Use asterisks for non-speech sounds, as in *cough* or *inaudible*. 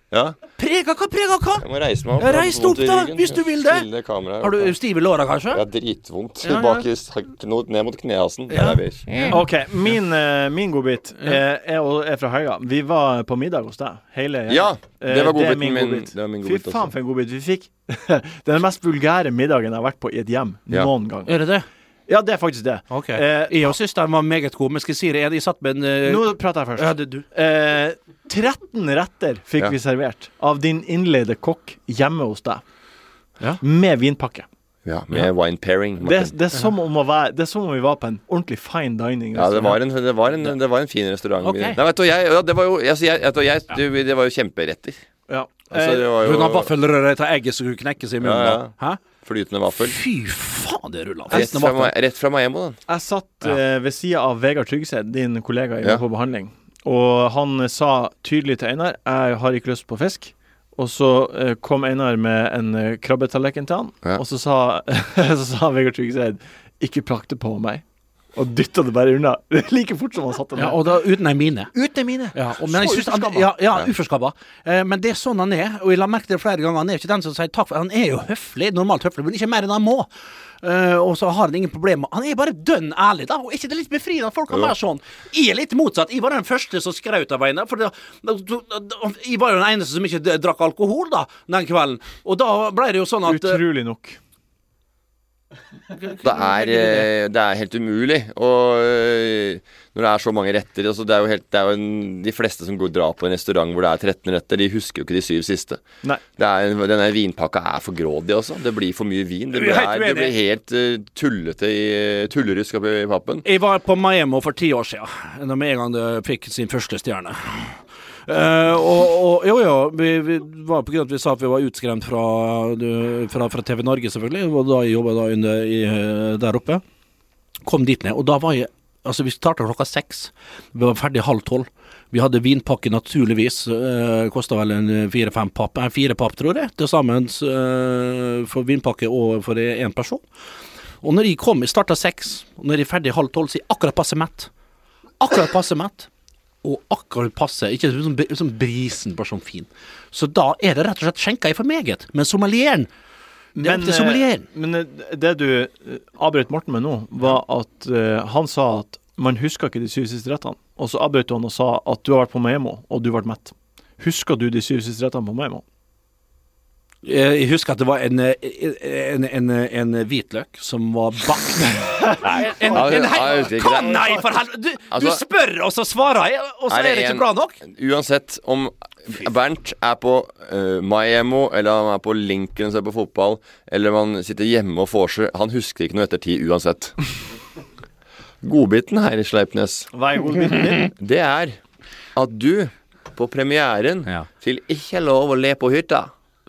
ja. Prega hva, prega hva? Jeg må reise meg opp. Ja, reis deg opp, da, hvis du vil det. Stille kameraet. Har du stive låra, kanskje? Det er dritvondt. Ja, ja. Bak i sak- nå- ned mot knehasen. Ja. Der er vi. *laughs* OK, min, eh, min godbit eh, er, er fra helga. Vi var på middag hos deg, hele gjengen. Ja, det Eh, var godbiten min min. godbit. Det var min Fy godbit også. faen, for en godbit vi fikk. *laughs* det er den mest vulgære middagen jeg har vært på i et hjem Ja. noen gang. Gjør det det? Ja, det er faktisk det. Ok. Eh, jeg syns den var meget god, men skal jeg si det igjen? Jeg satt med en eh, Nå prater jeg først. Ja, det er du. Eh, 13 retter fikk Ja. vi servert av din innleide kokk hjemme hos deg. Ja. Med vinpakke. Ja, med wine pairing. Det, Martin. det, er som om å være, det er som om vi var på en ordentlig fine dining. Ja, det var en, det var en, det var en fin restaurant. Ok. Nei, vet du, jeg, ja, det var jo, jeg, jeg, vet du, jeg, du, det var jo kjemperetter. Ja. Eh, Altså, det var jo Hun har vaffelrøre til egget som kunne knekkes i munnen. Ja, ja. da. Hæ? flytende vaffel. Fy faen, det ruller. Rett Festen fra, var Ma- rett fra Maemmo, den. Jeg satt eh, ved sida av Vegard Tryggeseid, din kollega i Ja. på behandling, og han sa tydelig til Einar jeg har ikke lyst på fisk. Og så eh, kom Einar med en eh, krabbetallerken til han, Ja. og så sa, *laughs* så sa Vegard Tryggeseid ikke prakt det på meg. Og dytta det bare unna *laughs* like fort som han satte det Ja, og da uten ei mine. Uten mine! Ja, og, men jeg synes han, ja, ja, uforskabba. Eh, men det er sånn han er, og jeg la merke til det flere ganger. Han er ikke den som sier takk for Han er jo høflig, normalt høflig, men ikke mer enn han må. Eh, og så har han ingen problemer. Han er bare dønn ærlig, da. Og er ikke det litt befriende at folk kan være sånn? Jeg er litt motsatt. Jeg var den første som skraut av veien. For det, jeg var jo den eneste som ikke d- drakk alkohol da den kvelden. Og da ble det jo sånn at eh, Utrolig nok. Det er, eh, det er helt umulig. Og eh, når det er så mange retter altså, det, er jo helt, det er jo en, De fleste som går drar på en restaurant hvor det er 13 retter, de husker jo ikke de syv siste. Nei. Det er, denne vinpakka er for grådig, altså. Det blir for mye vin. Det Vi er helt blir, er, det blir uenige. helt eh, tullete i, tullerusk oppi i pappen. Jeg var på Miami for ti år siden, da med en gang det fikk sin første stjerne. Eh, og, og jo, jo, vi, vi var på grunn av at vi sa at vi var utskremt fra, du- fra, fra TV Norge, selvfølgelig. Og da jeg jobba da under, i, eh, der oppe. Kom dit ned, og da var jeg Altså, vi starta klokka seks. Vi var ferdig halv tolv. Vi hadde vinpakke, naturligvis. Eh, Kosta vel en eh, fire-fem papp, eh, fire papp, tror jeg, til sammen eh, for vinpakke og for én person. Og når jeg kom, jeg starta seks, og når jeg er ferdig halv tolv, så er jeg akkurat passe mett. Akkurat passe mett. Og akkurat passe, ikke sånn, sånn brisen, bare sånn fin. Så da er det rett og slett skjenka i for meget. Men sommelieren Det er opp til eh, sommelieren. men eh, det du eh, avbrøt Morten med nå, var at eh, han sa at man husker ikke de syv siste rettene. Og så avbrøt du han og sa at du har vært på Maemmo, og du ble mett. Husker du de syv siste rettene på Maemmo? eh, Jeg husker at det var en, eh, en, en, en hvitløk som var *laughs* bakt En, Ja, en, ja, hel- det er Hva? greit. Nei, for helvete! Du, du Altså- spør, og så svarer jeg, og så Er er det det en- ikke bra nok? Uansett om Bernt er på uh, Miami, eller han er på Lincoln og ser på fotball, eller man sitter hjemme og får seg Han husker ikke noe etter ti uansett. Godbiten her i Sleipnes, Hva er godbiten din? det er at du på premieren Ja. til Ikke lov å le på hytta,